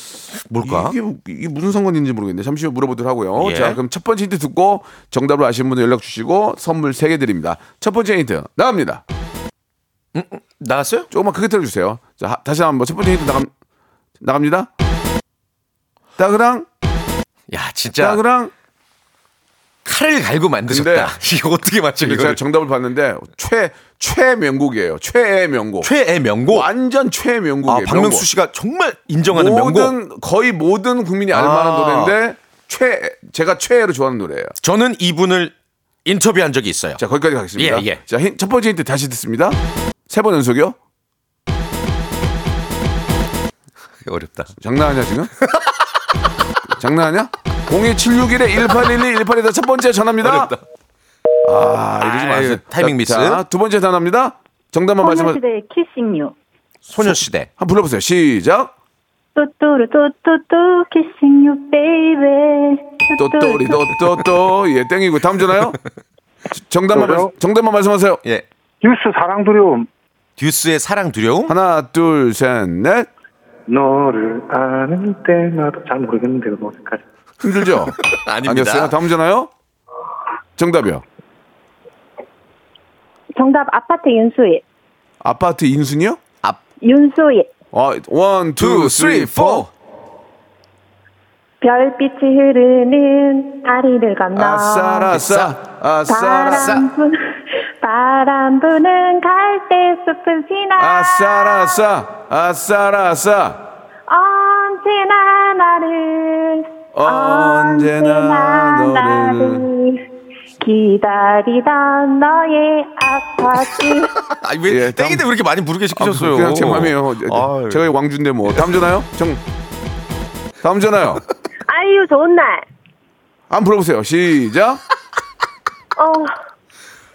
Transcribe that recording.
뭘까? 이게, 이게 무슨 상관인지 모르겠는데 잠시 후 물어보도록 하고요. 예. 자, 그럼 첫 번째 힌트 듣고 정답을 아시는 분들 연락 주시고 선물 세 개 드립니다. 첫 번째 힌트 나갑니다. 나왔어요? 조금만 크게 틀어 주세요. 자, 하- 다시 한번 첫 번째 힌트 나감 나갑니다. 따그랑 야 진짜 따그랑 칼을 갈고 만드셨다. 이거 어떻게 맞추는 제가 거예요? 정답을 봤는데 최 최명곡이에요. 최애 명곡. 최애 명곡. 완전 최애 명곡이에요. 아 박명수 명곡. 씨가 정말 인정하는 명곡. 모든 거의 모든 국민이 알 아. 만한 노래인데 최 제가 최애로 좋아하는 노래예요. 저는 이분을 인터뷰한 적이 있어요. 자 거기까지 가겠습니다. 예, 예. 자, 힌- 첫 번째 힌트 다시 듣습니다. 세 번 연속이요? 어렵다. 장난하냐 지금? 장난하냐? 02761에 1812 1812첫 번째 전화입니다. 어렵다. 아, 이러지 마세요. 아유, 예. 타이밍 미스. 자, 두 번째 단어입니다. 정답만 말씀하세요. 소녀시대의 키싱유. 소녀시대. 한번 불러보세요. 시작. 또또르 또또또 키싱유 베이베. 또또리 또또또 예 땡이고 다음 전화요. 지- 정답만 말, 저요? 정답만 말씀하세요. 예. 뉴스 사랑 두려움 듀스의 사랑 두려움. 하나 둘 셋 넷 너를 아는 때마다 잘 모르겠는데 그 노래까지 힘들죠? 아닙니다. 아니었어요? 다음 전화요. 정답이요. 정답 아파트 윤수예. 아파트 인순이요? 윤수예. 아, 원, 투, 쓰리, 포. 별빛이 흐르는 다리를 건너. 아, 아싸라싸, 아싸라싸, 바람 부 바람 부는 갈대 숲을 아, 지나. 아싸라싸, 아싸라싸. 언제나 나를 언제나 너를 기다리던 너의 아파트 아왜 예, 다음- 땡인데 왜 이렇게 많이 부르게 시키셨어요? 예, 그냥 제 맘이에요. 아유. 제가 왕주인데 뭐. 다음 전화요? 정. 다음 전화요. 아유 좋은 날 한번 불러보세요. 시작. 어,